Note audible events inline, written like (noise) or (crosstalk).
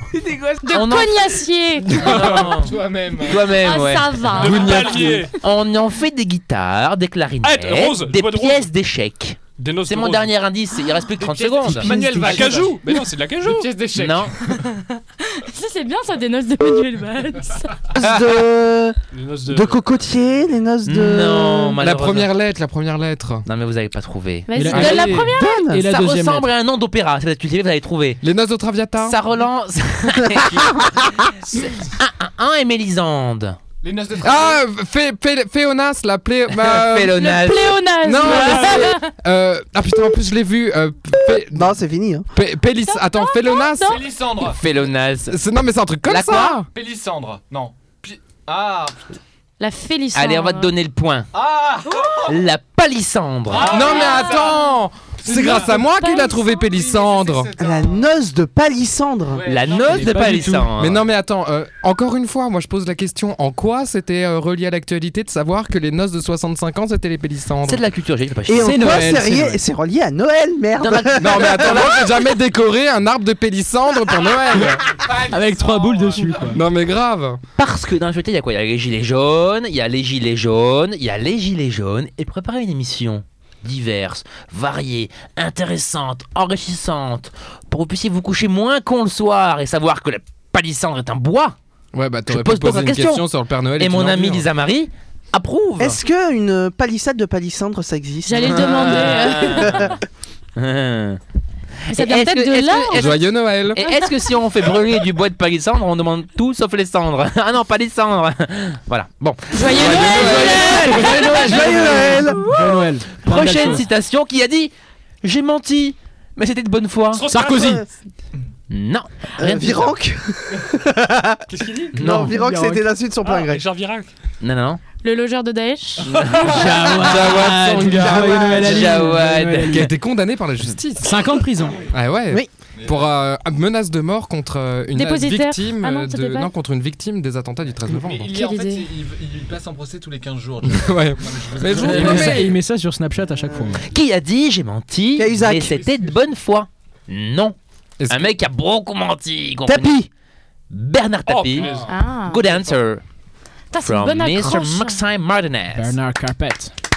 De On en- cognacier. Non. Toi-même. Toi-même, Ah, ouais. ça va. De palmier. On en fait des guitares, des clarinettes, Ah, rose, des bois de rose. pièces d'échecs. Des noces C'est de mon rose. dernier indice, il reste plus que 30 secondes. Manuel Valls. Acajou. Mais non, c'est de l'acajou. Pièce d'échec. Non, Ça, c'est bien, ça, des noces de Manuel Valls. Les noces de Des noces de cocotier, les noces de non, La malheureusement. première lettre, la première lettre. Non, mais vous avez pas trouvé. Vas-y, Il a- donne la Allez. première. Et la ça deuxième ressemble à un nom d'opéra. Ça va être utile, vous allez trouver. Les noces de Traviata. Ça relance. (laughs) C'est 1 et Mélisande. Les noces de Ah, Fé- Fé- Féonas, la plé. (laughs) Euh, bah, Pélonase. Pléonasme. Non, euh, ah putain, en plus je l'ai vu. euh, Fé- Non, c'est fini. hein. Pé- Pélis. Attends, Félonas. non. Pélissandre. Pélonase. C'est- Non, mais c'est un truc comme La ça. Pélissandre. Non. Pi- Ah. La Félicien. Allez, on va te donner le point. Ah. La palissandre. Ah. Oh. non, mais attends. C'est grâce à moi qu'il a trouvé Pélissandre. La noce de palissandre. Ouais, La non, noce de pas du tout. palissandre. Mais non, mais attends, euh, encore une fois, moi je pose la question en quoi c'était euh, relié à l'actualité de savoir que les noces de 65 ans c'était les pélissandres C'est de la culture, j'ai pas Et chier. en C'est quoi Noël, c'est c'est relié- Noël. c'est relié à Noël, merde. Dans la- Non, mais attends, moi (laughs) j'ai jamais décoré un arbre de pélissandre pour Noël Pélissandre. Avec 3 boules dessus, quoi. Non, mais grave Parce que dans le jeté, il y a quoi Il y a les gilets jaunes, il y a les gilets jaunes, il y a les gilets jaunes. Et préparer une émission diverse, variée, intéressante, enrichissante, pour que vous puissiez vous coucher moins con le soir et savoir que la palissandre est un bois. Ouais, bah Je t'aurais pose pu donc poser la une question. question. sur le Père Noël. Et est mon une ami ordure. Lisa Marie approuve. Est-ce que une palissade de palissandre ça existe J'allais le demander. Ah. (laughs) Ah. Mais Ça Et vient est-ce peut-être que- de est-ce là. que- est-ce- Joyeux Noël Et est-ce que si on fait brûler du bois de palissandre, on demande tout sauf les cendres (laughs) Ah non, pas les cendres Voilà, bon. Joyeux Noël Joyeux Noël, Joyeux Noël Joyeux Noël. Prochaine citation qui a dit J'ai menti, mais c'était de bonne foi. Sarkozy. Sarkozy. Non, Euh, rien de bizarre. Virenque Qu'est-ce qu'il dit Non, Non, Virenque Virenque. c'était l'insulte sur Ah, plein grec. Richard Virac. non, non. Le logeur de Daesh. Jawad. Jawad. Joyeux Noël, Ali. Jawad. Joyeux Noël, Ali. Qui a été condamné par la justice. 5 ans de prison. Ah ouais Oui. Pour euh, menace de mort contre euh, une Dépositaire. victime Ah non, euh, de c'était pas- non contre une victime des attentats du 13 novembre. Mais il, y Quelle a, en fait, idée. il, il- il passe en procès tous les 15 jours. ouais. Mais je vous Il met, promets, ça, il met ça sur Snapchat à chaque fois. Qui a dit J'ai menti, Cahuzac. mais c'était de bonne foi Non. Est-ce Un que- mec qui a beaucoup menti. comprenez Tapis Bernard Oh, Tapie. punaise. Ah. Good answer Putain, c'est from une bonne Mr. accroche. hein. Maxime Martinez. Bernard Carpet.